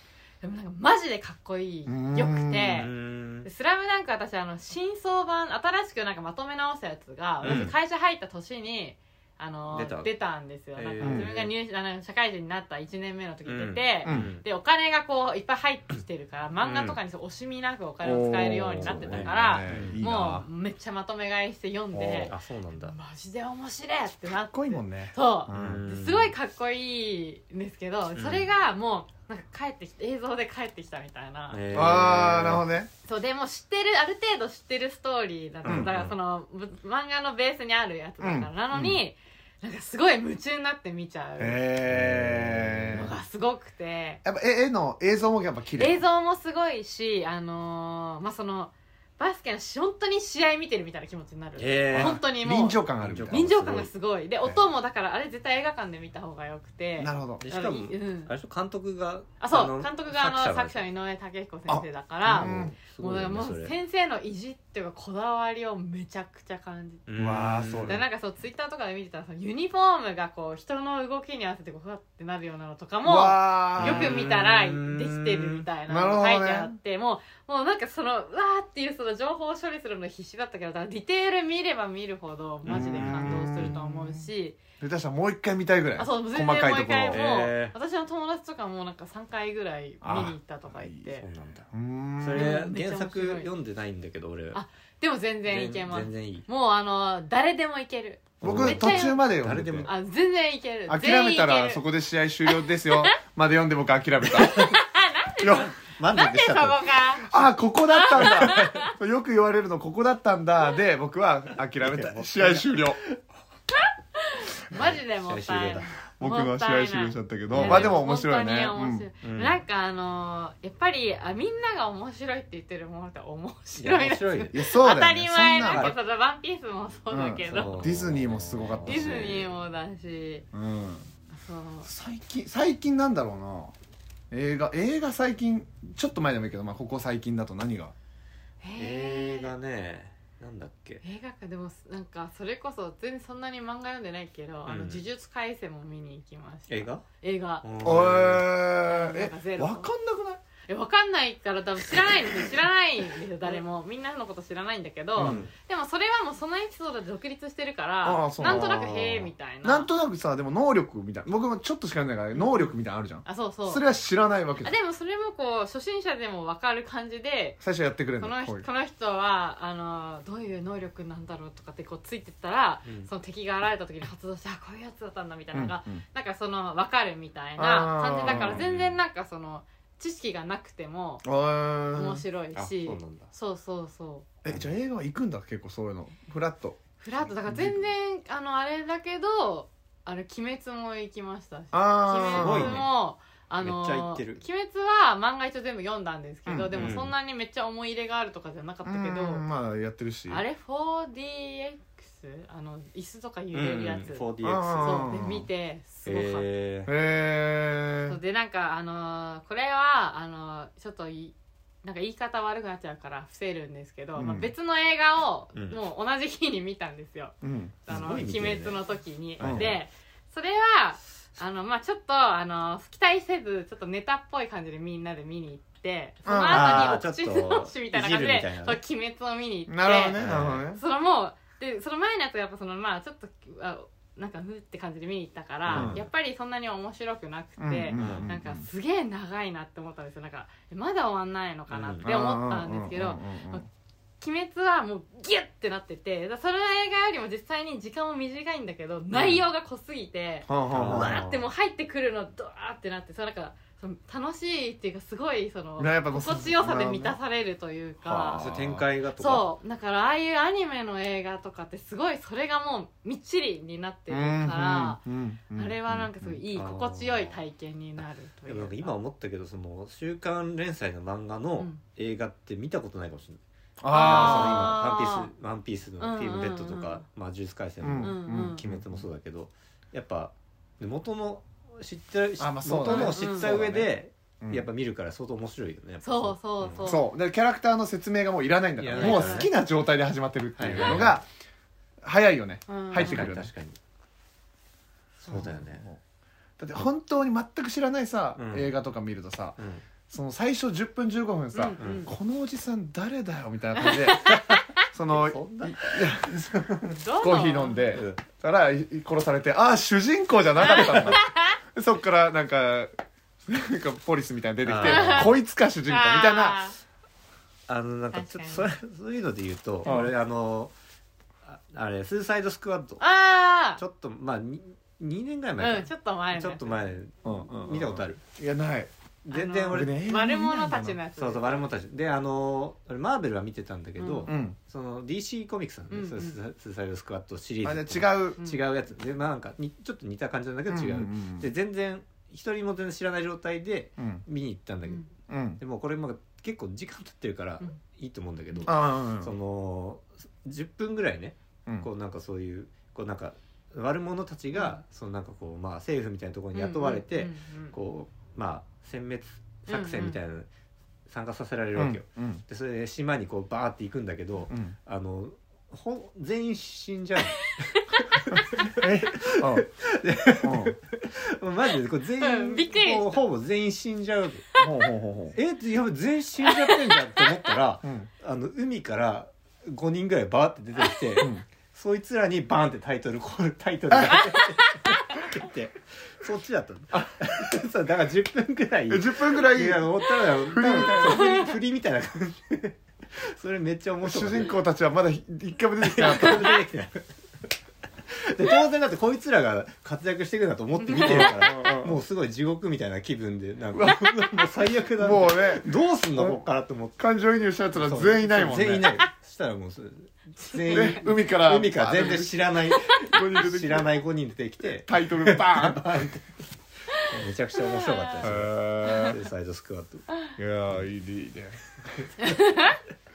でもなんかマジでかっこいいうんよくうてんでスラムダンク私あの新装版新しくなんかまとめ直したやつが、うん私会社入った年にあの出出たたんですよ、なんへかー自分が入社あの社会人になった1年目の時に出て、うんうんでお金がこういっぱい入ってきてるから漫画とかにそう惜しみなくお金を使えるようになってたかおら、ーうんいいもなうめっちゃまとめ買いして読んおでーあそうなんだマジで面白いってなかっってこいいもんねそうう、んですごいかっこいいんですけど、んそれがもうなんか帰ってきて映像で帰ってきたみたいな、ああなるほどねそうでも知ってるある程度知ってるストーリーだと、うんだからそのぶ漫画のベースにあるやつだから、うんなのに、なんかすごい夢中になって見ちゃうへのえがすごくて、やっぱ絵絵の映像もやっぱ綺麗映像もすごいしあのーまあそのバスケのし本当に試合見てるみたいな気持ちになる、え本当にもう臨場感あるみたいな臨場感がすごいではい音もだからあれ絶対映画館で見た方がよくてなるほどであしかのもいうんあれでしょ監督があそう監督があの作者にの井上武彦先生だから、あうんもうだからもう先生の意地っていうかこだわりをめちゃくちゃ感じてうわーそうでなんかそうツイッターとかで見てたらそのユニフォームがこう人の動きに合わせてこうふわってなるようなのとかうもわよーく見たらできてるみたいなのが書いてあって、もうもうなんかそのうわーっていうその情報を処理するの必死だったけどだからディテール見れば見るほどマジで感動すると思うし下手したらもう一回見たいぐらいあそう細全然かい毎ところ回もう、へー私の友達とかもなんか3回ぐらい見に行ったとか言ってそうなんだうーんそれ原めっちゃ面作白い読んでないんだけど俺あでも全然いけます全然いいもうあの誰でもいけるめ僕っち途ゃ中まで読んで誰てでもあ全然いけ諦るめた全員いらけるそこで試合終了です よまで読んで僕諦めたいや満なんでそこかあここだったん だよく言われるのここだったんだで僕は諦めいやもったいなたい試合終了マジでもったいない僕の試合終了しちゃったけいどやまあでも面白いね本当に面白いうんうんなんかあのーやっぱりあみんなが面白いって言ってるものって面白い面白いうんいやそうだよ当ねたり前そんなだのけど「ワンピースもそうだけど、うディズニーもすごかったディズニーもだしうんそう最近最近なんだろうな映画映画最近ちょっと前でもいいけど、まあ、ここ最近だと何がへ映ー画ねなんだっけ映画かでもなんかそれこそ全然そんなに漫画読んでないけど、あのうん呪術廻戦も見に行きました映画映画えー、なんかえゼロわかんなくないえわかんないから多分知らないんですよ知らないんですよ誰もみんなのこと知らないんだけど、うんでもそれはもうそのエピソードで独立してるかあーらそうなんとなくへえみたいななんとなくさでも能力みたいな僕もちょっとしか読んでないから能力みたいなのあるじゃんあそうそうそれは知らないわけあだでもそれもこう初心者でもわかる感じで最初やってくれるこののこう人いうこの人はあのどういう能力なんだろうとかってこうついてったら、うんその敵が現れた時に発動してあこういうやつだったんだみたいなのが、うんうんなんかそのわかるみたいな感じだかあらー全然なんかその知識がなくてもあー面白いあそうし、なんだそうそうそうえじゃあ映画は行くんだ結構そういうのフラットフラットだから全然あのあれだけどあれ鬼滅も行きましたしあ鬼あ滅も、あめのっちゃ行ってる鬼滅は漫画一応全部読んだんですけど、うんでもそんなにめっちゃ思い入れがあるとかじゃなかったけど、まあやってるしあれ 4DX あの椅子とか揺れるやつ、そう 4DX で見てすごかった、えへそうでなんかあのーこれはあのーちょっといなんか言い方悪くなっちゃうから伏せるんですけど、うんまあ、別の映画をうんもう同じ日に見たんですよ、えうんあの、すごい見鬼てるね滅の時に、うんでそれはあのまあちょっとあの期待せずちょっとネタっぽい感じでみんなで見に行ってそのあー後におち口ょっと直しみたいな感じいじるみでたいなそうね鬼滅を見に行ってなるほどねでなるほどねそのもうでその前のやつがやっぱそのまあちょっとあなんかふーって感じで見に行ったから、うんやっぱりそんなに面白くなくて、うんうんなんかすげえ長いなって思ったんですよなんかえまだ終わんないのかなって思ったんですけど、うんうんうんうんうん鬼滅はもうギュッてなっててだその映画よりも実際に時間も短いんだけど内容が濃すぎて、はあはあうはわあーってもう入ってくるのドワーってなってそのなんかその楽しいっていうかすごいそのねやっぱもう心地よさで満たされるというはあかそういう展開がとかそうだからああいうアニメの映画とかってすごいそれがもうみっちりになってるからうんうんうんうんあれはなんかすごいいいうん心地よい体験になるといでうもなんか今思ったけどその週刊連載の漫画うのん映画って見たことないかもしれない、ああーその今ワンピース「ワンピース」の「ティームベッド」とかうんうん「まうんあ、呪術廻戦」うもんうんううんん鬼滅もそうだけどやっぱ元の知ってる、あまあそうだ元ねのを知った上で、あ、うんやっぱ見るから相当面白いよねそうそうそうそうでキャラクターの説明がもういらないんだからいらないもうからね好きな状態で始まってるっていうのはいはいはが早いよねうん入ってく確かるによね確かにそうだよねだって本当に全く知らないさ、うん映画とか見るとさうんその最初10分15分さ、うんうんこのおじさん誰だよみたいな感じで そのそんなコどうーヒー飲んで、うんたらい殺されてああ主人公じゃなかったんだでそっからなんかなんかポリスみたいなの出てきてあーこいつか主人公みたいなああのなんかちょっとそれそういうので言うと、うん俺あのああれ「スーサイドスクワッドー」あちょっとまあに2年ぐらい前ーかうんちょっと前のやつちょっと前うんうんうん見たことあるいやない全然俺俺ね悪者たちのやつそうそう悪者たちであの俺マーベルは見てたんだけど、ううんその DC コミックさんね、うんうんそうスースーサイドスクワッドシリあーズじゃあ違ううん違うやつでまあなんかにちょっと似た感じなんだけど違う、んんんで全然一人も全然知らない状態でうん見に行ったんだけど、うんでもこれも結構時間経ってるからうんいいと思うんだけど、あうんうんその10分ぐらいねうんこうなんかそういうこうなんか悪者たちが、そのなんかこうまあ政府みたいなところに雇われて、うんうんこうまあ殲滅作戦みたいなのに参加させられるわけよ、うんでそれで島にこうバーって行くんだけど、うんあのほ全員死んじゃうえうんうんのマジでこう 全員、うんびっくりしたほぼほぼ全員死んじゃうわけほうほうほうほうえってやばい全員死んじゃってんじゃんって思ったらうんあの海から5人ぐらいバーって出てきて、うんそいつらにバーンってタイトルコール タイトルが出てきてそっちだったの そうだから10分ぐらいえ10分ぐらいいや、思ったら、多分振り振りみたいな感じ で。それめっちゃ面白い。主人公たちはまだひ一回も出てきてなかった出てきたで当然だってこいつらが活躍していくんだと思って見てるから うんもうすごい地獄みたいな気分でなんか もう最悪だもうねどうすんのこっからと思って感情移入したやつら全員いないもんね全員いないそしたらもうそれ全員ね海から海から全然知らないあの五人出てきて知らない5人出てきてタイトルバーンめちゃくちゃ面白かったでへすサイドスクワットーいやーいいねいいね